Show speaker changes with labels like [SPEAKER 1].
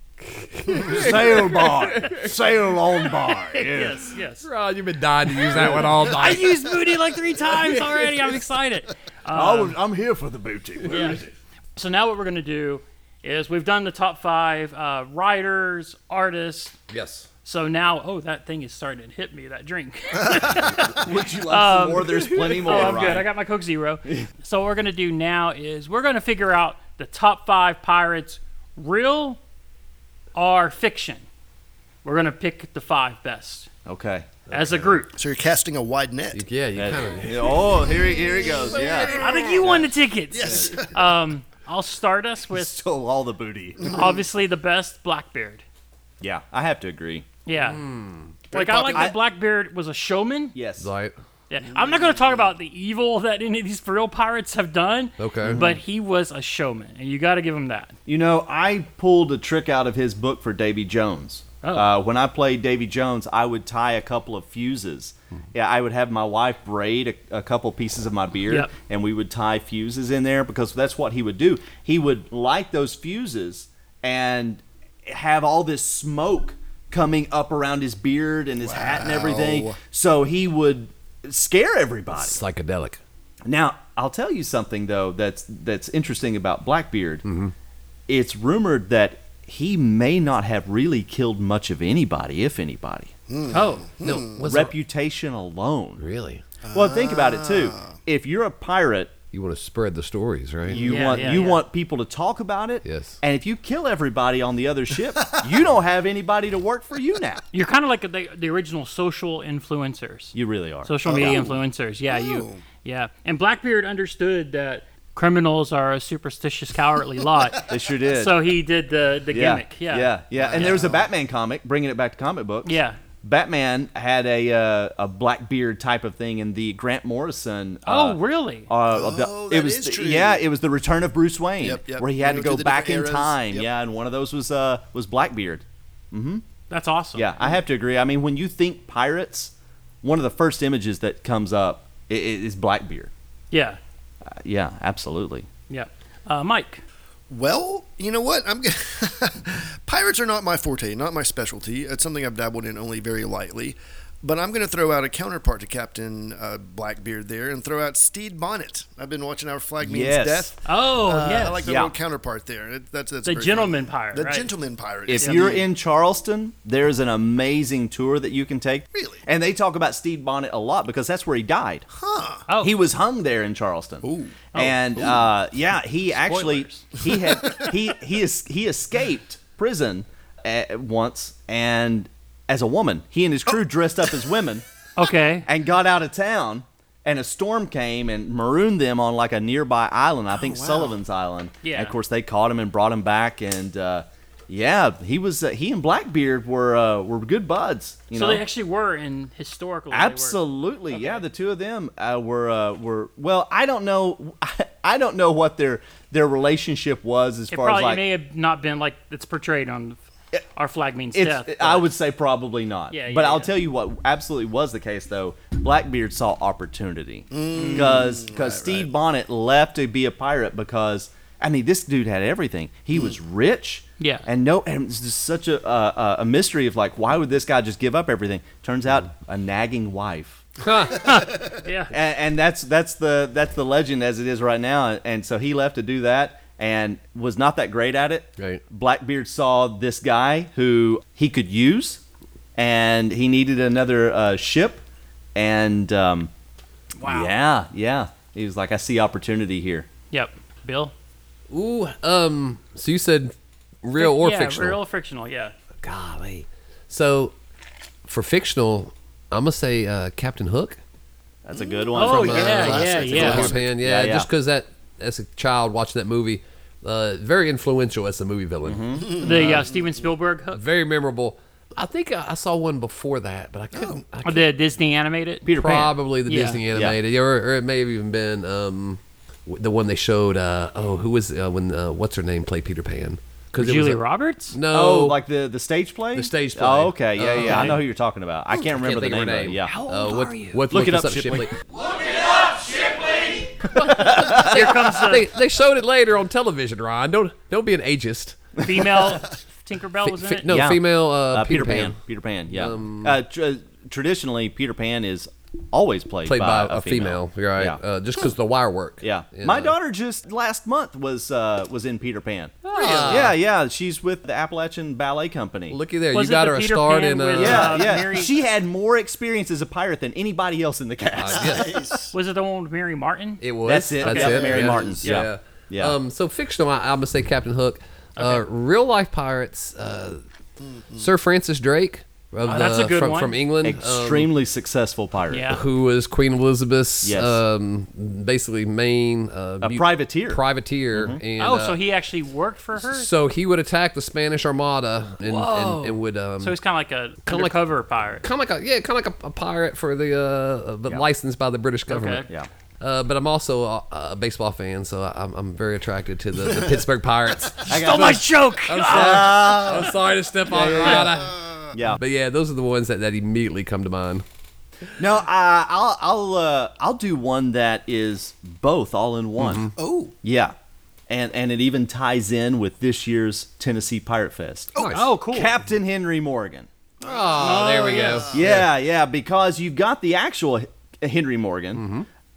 [SPEAKER 1] Sail by. Sail on by. Yes.
[SPEAKER 2] Yes, yes.
[SPEAKER 3] Rod, you've been dying to use that one all
[SPEAKER 2] I
[SPEAKER 3] night.
[SPEAKER 2] used booty like three times already. I'm excited.
[SPEAKER 1] I
[SPEAKER 2] Um,
[SPEAKER 1] was, I'm here for the booty. Where is
[SPEAKER 2] yeah.
[SPEAKER 1] it?
[SPEAKER 2] So now what we're gonna do is we've done the top five uh, writers, artists.
[SPEAKER 3] yes.
[SPEAKER 2] So now, oh, that thing is starting to hit me. That drink.
[SPEAKER 4] Would you like some more? There's plenty more.
[SPEAKER 2] Oh, I'm
[SPEAKER 4] Ryan.
[SPEAKER 2] good. I got my Coke Zero. so what we're gonna do now is we're gonna figure out the top five pirates, real or fiction. We're gonna pick the five best
[SPEAKER 4] Okay.
[SPEAKER 2] as a group.
[SPEAKER 5] So you're casting a wide net.
[SPEAKER 3] Yeah, you kind of.
[SPEAKER 4] Oh, here he, here he goes. Yeah.
[SPEAKER 2] I think you won the tickets. Yes. Um, I'll start us with
[SPEAKER 1] Oh,
[SPEAKER 4] Stole all the booty.
[SPEAKER 2] obviously the best Blackbeard.
[SPEAKER 4] Yeah, I have to agree.
[SPEAKER 2] Yeah. Like Hmm. I like that Blackbeard was a showman.
[SPEAKER 4] Yes.
[SPEAKER 3] Right.
[SPEAKER 2] Yeah. I'm not going to talk about the evil that any of these real pirates have done.
[SPEAKER 3] Okay.
[SPEAKER 2] But he was a showman, and you got to give him that.
[SPEAKER 4] You know, I pulled a trick out of his book for Davy Jones.
[SPEAKER 2] Oh.
[SPEAKER 4] Uh, when I played Davy Jones, I would tie a couple of fuses.
[SPEAKER 2] Hmm.
[SPEAKER 4] Yeah, I would have my wife braid a, a couple pieces of my beard,
[SPEAKER 2] Yep.
[SPEAKER 4] and we would tie fuses in there because that's what he would do. He would light those fuses and have all this smoke coming up around his beard and his hat and everything. So he would scare everybody.
[SPEAKER 3] Psychedelic.
[SPEAKER 4] Now, I'll tell you something though that's that's interesting about Blackbeard. It's rumored that he may not have really killed much of anybody, if anybody.
[SPEAKER 2] Oh.
[SPEAKER 3] Hmm. No. Was it
[SPEAKER 4] Reputation alone.
[SPEAKER 3] really?
[SPEAKER 4] Well, think about it too. If you're a pirate,
[SPEAKER 3] You want to spread the stories, right?
[SPEAKER 4] you
[SPEAKER 2] Yeah,
[SPEAKER 4] want
[SPEAKER 2] yeah,
[SPEAKER 4] you
[SPEAKER 2] yeah.
[SPEAKER 4] want people to talk about it.
[SPEAKER 3] Yes.
[SPEAKER 4] And if you kill everybody on the other ship, you don't have anybody to work for you now.
[SPEAKER 2] You're kind of like the, the original social influencers.
[SPEAKER 4] You really are.
[SPEAKER 2] social media influencers. Yeah,
[SPEAKER 4] Oh.
[SPEAKER 2] you. Yeah, and Blackbeard understood that criminals are a superstitious, cowardly lot.
[SPEAKER 4] they sure did.
[SPEAKER 2] So he did the the
[SPEAKER 4] yeah,
[SPEAKER 2] gimmick. Yeah.
[SPEAKER 4] yeah, yeah. And there was a Batman comic, bringing it back to comic books.
[SPEAKER 2] Yeah.
[SPEAKER 4] Batman had a uh, a black beard type of thing in the Grant Morrison.
[SPEAKER 2] Oh,
[SPEAKER 4] Uh,
[SPEAKER 2] really?
[SPEAKER 4] uh, the-
[SPEAKER 5] Oh,
[SPEAKER 4] it
[SPEAKER 5] that
[SPEAKER 4] was
[SPEAKER 5] is
[SPEAKER 4] the-
[SPEAKER 5] true.
[SPEAKER 4] yeah, it was the Return of Bruce Wayne,
[SPEAKER 5] Yep, yep.
[SPEAKER 4] where he had
[SPEAKER 5] They
[SPEAKER 4] to
[SPEAKER 5] go through
[SPEAKER 4] go
[SPEAKER 5] the
[SPEAKER 4] back in
[SPEAKER 5] different eras.
[SPEAKER 4] time.
[SPEAKER 5] Yep.
[SPEAKER 4] Yeah, and one of those was uh was Blackbeard.
[SPEAKER 2] That's awesome.
[SPEAKER 4] Yeah, I have to agree. I mean, when you think pirates, one of the first images that comes up i- i- is Blackbeard.
[SPEAKER 2] Yeah.
[SPEAKER 4] Uh, yeah, absolutely.
[SPEAKER 2] Yeah. Uh, Mike.
[SPEAKER 5] Well, you know what? I'm gonna pirates are not my forte, not my specialty. It's something I've dabbled in only very lightly. But I'm going to throw out a counterpart to Captain uh, Blackbeard there, and throw out Steed Bonnet. I've been watching Our Flag Means
[SPEAKER 4] Yes.
[SPEAKER 5] Death.
[SPEAKER 2] Oh,
[SPEAKER 5] Uh,
[SPEAKER 2] yes.
[SPEAKER 5] I like the
[SPEAKER 4] Yeah.
[SPEAKER 5] little counterpart there. It, that's that's
[SPEAKER 2] The
[SPEAKER 5] very
[SPEAKER 2] gentleman
[SPEAKER 5] funny.
[SPEAKER 2] pirate,
[SPEAKER 5] The
[SPEAKER 2] right?
[SPEAKER 5] gentleman pirate.
[SPEAKER 4] If you're in Charleston, there's an amazing tour that you can take.
[SPEAKER 5] Really?
[SPEAKER 4] And they talk about Steve Bonnet a lot because that's where he died.
[SPEAKER 5] huh?
[SPEAKER 2] Oh.
[SPEAKER 4] He was hung there in Charleston.
[SPEAKER 5] Ooh.
[SPEAKER 4] And Uh, yeah, he actually he had he he is he escaped prison uh, once and as a woman. He and his crew dressed up as women
[SPEAKER 2] okay.
[SPEAKER 4] and got out of town and a storm came and marooned them on like a nearby island i think sullivan's island
[SPEAKER 2] Yeah.
[SPEAKER 4] and of course they caught him and brought him back and uh, yeah he was uh, he and blackbeard were uh, were good buds you
[SPEAKER 2] so
[SPEAKER 4] know
[SPEAKER 2] they actually were in historical. they were-
[SPEAKER 4] absolutely yeah the two of them uh, were uh, were well i don't know i don't know what their their relationship was as
[SPEAKER 2] It
[SPEAKER 4] far as
[SPEAKER 2] probably
[SPEAKER 4] like
[SPEAKER 2] may have not been like it's portrayed on our flag means
[SPEAKER 4] It's,
[SPEAKER 2] death.
[SPEAKER 4] I
[SPEAKER 2] but-
[SPEAKER 4] would say probably not.
[SPEAKER 2] Yeah,
[SPEAKER 4] but
[SPEAKER 2] yeah,
[SPEAKER 4] I'll
[SPEAKER 2] yeah.
[SPEAKER 4] tell you what absolutely was the case though. Blackbeard saw opportunity because Steve Bonnet left to be a pirate because I mean this dude had everything. He was rich.
[SPEAKER 2] Mm. Yeah.
[SPEAKER 4] and no, and it's just such a uh, a mystery of like why would this guy just give up everything? Turns out
[SPEAKER 2] Mm.
[SPEAKER 4] a nagging wife.
[SPEAKER 2] yeah.
[SPEAKER 4] And, and that's that's the that's the legend as it is right now. And so he left to do that and was not that great at it.
[SPEAKER 3] Right.
[SPEAKER 4] Blackbeard saw this guy who he could use, and he needed another uh, ship. And um,
[SPEAKER 2] Wow.
[SPEAKER 4] yeah, yeah, he was like, I see opportunity here.
[SPEAKER 2] Yep. Bill.
[SPEAKER 3] Ooh. Um. So you said real or
[SPEAKER 2] yeah,
[SPEAKER 3] fictional?
[SPEAKER 2] Real or fictional? Yeah.
[SPEAKER 3] Golly. So for fictional, I'm gonna say uh, Captain Hook.
[SPEAKER 4] That's a good one.
[SPEAKER 2] Oh
[SPEAKER 4] from, uh,
[SPEAKER 2] yeah,
[SPEAKER 5] classic
[SPEAKER 2] yeah,
[SPEAKER 5] to
[SPEAKER 2] yeah.
[SPEAKER 5] classic.
[SPEAKER 3] Pan,
[SPEAKER 4] Yeah,
[SPEAKER 3] yeah,
[SPEAKER 4] yeah.
[SPEAKER 3] just because that as a child watching that movie, uh, very influential as a movie villain,
[SPEAKER 4] Hmm.
[SPEAKER 2] The uh, Steven Spielberg hook.
[SPEAKER 3] very memorable. I think I I saw one before that, but I couldn't. I
[SPEAKER 2] Or the Disney animated.
[SPEAKER 4] Peter Pan.
[SPEAKER 3] probably the
[SPEAKER 2] Yeah.
[SPEAKER 3] Disney animated, or, or it may have even been um, w- the one they showed. Uh, oh, who was uh, when uh, what's her name played Peter Pan? Because
[SPEAKER 2] Julia Roberts.
[SPEAKER 3] No,
[SPEAKER 4] Oh, like the the stage play.
[SPEAKER 3] The stage play.
[SPEAKER 4] Oh, okay, yeah,
[SPEAKER 3] Okay.
[SPEAKER 4] yeah. I know who you're talking about. I can't
[SPEAKER 3] I can't
[SPEAKER 4] remember
[SPEAKER 3] think
[SPEAKER 4] the
[SPEAKER 3] of
[SPEAKER 4] name.
[SPEAKER 3] her
[SPEAKER 4] Of it.
[SPEAKER 3] name.
[SPEAKER 4] Yeah.
[SPEAKER 3] Uh, what, are you? What,
[SPEAKER 4] Look it
[SPEAKER 3] this
[SPEAKER 4] up, Shipley.
[SPEAKER 2] Here comes
[SPEAKER 3] they,
[SPEAKER 2] the
[SPEAKER 3] they showed it later on television. Ron, don't don't be an ageist.
[SPEAKER 2] female Tinkerbell
[SPEAKER 3] Fe-
[SPEAKER 2] was in
[SPEAKER 3] fe-
[SPEAKER 2] it.
[SPEAKER 3] no,
[SPEAKER 4] Yeah.
[SPEAKER 3] female uh,
[SPEAKER 4] Uh,
[SPEAKER 3] Peter, Pan. Um,
[SPEAKER 4] Peter Pan. Yeah. uh, tr- traditionally, Peter Pan is always played,
[SPEAKER 3] played by,
[SPEAKER 4] by,
[SPEAKER 3] a female, right?
[SPEAKER 4] Yeah.
[SPEAKER 3] Uh, just because the wire work.
[SPEAKER 4] Yeah.
[SPEAKER 3] And,
[SPEAKER 4] My
[SPEAKER 3] uh,
[SPEAKER 4] daughter just last month was uh, was in Peter Pan.
[SPEAKER 3] Ah.
[SPEAKER 4] Yeah, yeah. She's with the Appalachian Ballet Company.
[SPEAKER 3] Looky there,
[SPEAKER 2] Was
[SPEAKER 3] you
[SPEAKER 2] it
[SPEAKER 3] got
[SPEAKER 2] the
[SPEAKER 3] her a
[SPEAKER 2] Peter
[SPEAKER 3] start
[SPEAKER 2] Pan
[SPEAKER 3] in. Uh,
[SPEAKER 2] with,
[SPEAKER 4] yeah,
[SPEAKER 2] uh,
[SPEAKER 4] yeah.
[SPEAKER 2] Mary-
[SPEAKER 4] She had more experience as a pirate than anybody else in the cast.
[SPEAKER 2] Was it the one with Mary Martin?
[SPEAKER 3] It was.
[SPEAKER 4] That's it.
[SPEAKER 3] That's
[SPEAKER 4] Yeah,
[SPEAKER 3] it.
[SPEAKER 4] Mary
[SPEAKER 3] yeah.
[SPEAKER 4] Martin. Yeah. Yeah.
[SPEAKER 3] Um, so fictional, I, I'm gonna say Captain Hook. Uh, real life pirates, uh, Sir Francis Drake. of
[SPEAKER 2] Oh, that's
[SPEAKER 3] the-
[SPEAKER 2] a good
[SPEAKER 3] from,
[SPEAKER 2] one.
[SPEAKER 3] from England. um,
[SPEAKER 4] Extremely successful pirate.
[SPEAKER 2] Yeah.
[SPEAKER 3] who was Queen Elizabeth's
[SPEAKER 4] Yes.
[SPEAKER 3] um, basically main uh,
[SPEAKER 4] A
[SPEAKER 3] mu-
[SPEAKER 4] privateer. Mm-hmm.
[SPEAKER 3] privateer and
[SPEAKER 2] Oh,
[SPEAKER 3] uh,
[SPEAKER 2] so he actually worked for her. So,
[SPEAKER 3] so he would attack the Spanish Armada and, and, and would um,
[SPEAKER 2] he's kind of like a
[SPEAKER 3] Kinda like-
[SPEAKER 2] undercover pirate.
[SPEAKER 3] kind of like a yeah, kind of like a, a pirate for the uh, but licensed by the British government.
[SPEAKER 4] Yeah.
[SPEAKER 3] Uh, but I'm also a, a baseball fan, so I- I'm, I'm very attracted to the, the Pittsburgh Pirates. I'm
[SPEAKER 2] Stole my joke.
[SPEAKER 3] sorry, Oh, I'm sorry to step on Rada.
[SPEAKER 4] Yeah.
[SPEAKER 3] But yeah, those are the ones that, that immediately come to mind.
[SPEAKER 4] No, uh, I'll I'll uh, I'll do one that is both all in one.
[SPEAKER 2] Mm-hmm.
[SPEAKER 5] Oh,
[SPEAKER 4] Yeah, and and it even ties in with this year's Tennessee Pirate Fest.
[SPEAKER 2] Oh, cool.
[SPEAKER 4] Captain Henry Morgan.
[SPEAKER 3] Oh, there we go.
[SPEAKER 4] Yeah, yeah, because you've got the actual H- Henry Morgan,
[SPEAKER 3] Mm-hmm.